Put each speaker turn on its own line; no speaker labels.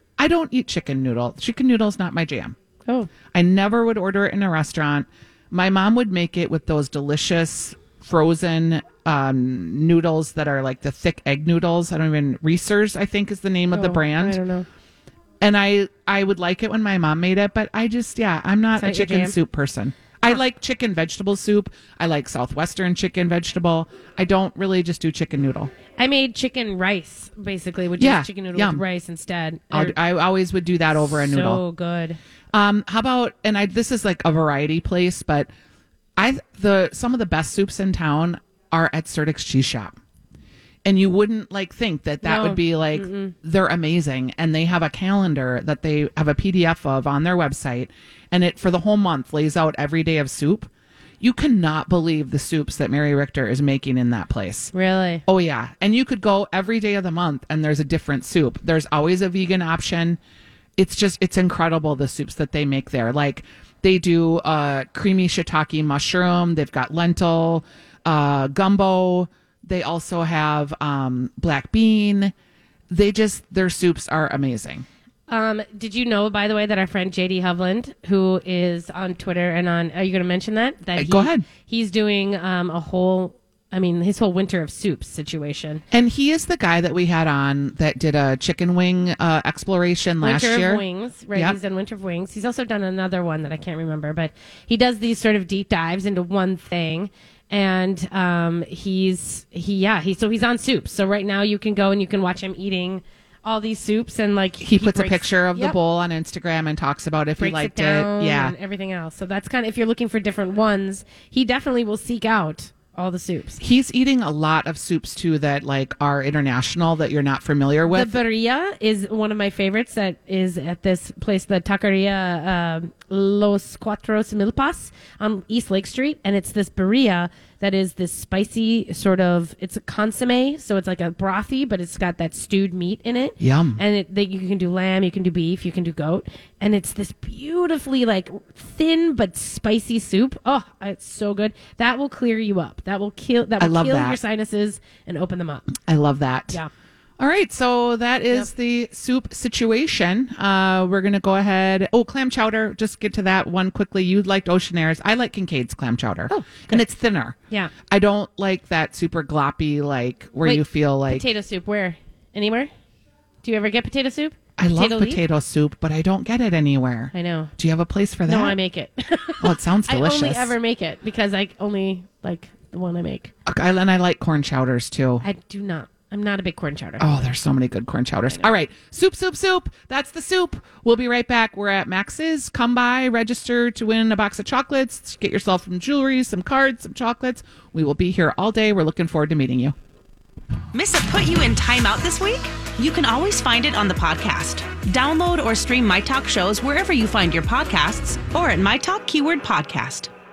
I don't eat chicken noodle. Chicken noodle's not my jam.
Oh.
I never would order it in a restaurant. My mom would make it with those delicious frozen um, noodles that are like the thick egg noodles. I don't even Reese's, I think is the name of the
Oh,
brand.
I don't know.
And I I would like it when my mom made it, but I just yeah, I'm not
It's
a
not your
chicken
jam?
soup person. I like chicken vegetable soup. I like southwestern chicken vegetable. I don't really just do chicken noodle.
I made chicken rice basically, which
Yeah,
is chicken noodle
yum.
with rice instead.
I, I always would do that over a
So
noodle.
good.
Um, how about and I this is like a variety place, but I the some of the best soups in town are at Certic's Cheese Shop. And you wouldn't like think that that
No.
would be like they're amazing and they have a calendar that they have a PDF of on their website and it for the whole month lays out every day of soup. You cannot believe the soups that Mary Richter is making in that place.
Really?
Oh yeah, and you could go every day of the month, and there's a different soup. There's always a vegan option. It's just it's incredible the soups that they make there. Like they do uh, creamy shiitake mushroom. They've got lentil uh, gumbo. They also have um, black bean. They just their soups are amazing.
Um, did you know, by the way, that our friend JD Hovland, who is on Twitter and on, are you going to mention that? That
Uh, go ahead.
He's doing um, a whole, I mean, his whole winter of soups situation.
And he is the guy that we had on that did a chicken wing uh, exploration last
Winter
year.
of Wings, right?
Yep.
He's done Winter of Wings. He's also done another one that I can't remember, but he does these sort of deep dives into one thing. And um, he's he yeah he so he's on soups. So right now you can go and you can watch him eating all these soups and like
He, puts
breaks-
a picture of the
Yep.
bowl on Instagram and talks about if he
breaks
liked
it down
Yeah.
and everything else. So that's kind of if you're looking for different ones, he definitely will seek out all the soups.
He's eating a lot of soups too that like are international that you're not familiar with.
the birria is one of my favorites that is at this place, the Taqueria um Los Cuatros Milpas on East Lake Street. And it's this birria that is this spicy sort of, it's a consomme. So it's like a brothy, but it's got that stewed meat in it.
Yum.
And it, they, you can do lamb, you can do beef, you can do goat. And it's this beautifully like thin but spicy soup. Oh, it's so good. That will clear you up. That will kill, that
I
will
love
kill
that.
your sinuses and open them up.
I love that.
Yeah.
All right, so that is the soup situation. Uh, we're gonna go ahead. Oh, clam chowder. Just get to that one quickly. You liked Ocean Airs. I like Kincaid's clam chowder. Oh, and it's thinner.
Yeah.
I don't like that super gloppy, like where
Wait,
you feel like
potato soup. Where? Anywhere? Do you ever get potato soup?
I love
leaf?
potato soup, but I don't get it anywhere.
I know.
Do you have a place for that?
No, I make it.
Oh, it sounds
I
delicious.
only ever make it because I only like the one I make.
I, and I like corn chowders too.
I do not. I'm not a big corn chowder.
Oh, there's so many good corn chowders. All right. Soup, soup, soup. That's the soup. We'll be right back. We're at Max's. Come by, register to win a box of chocolates. Get yourself some jewelry, some cards, some chocolates. We will be here all day. We're looking forward to meeting you.
Miss a put you in timeout this week? You can always find it on the podcast. Download or stream My Talk shows wherever you find your podcasts or at My Talk Keyword Podcast.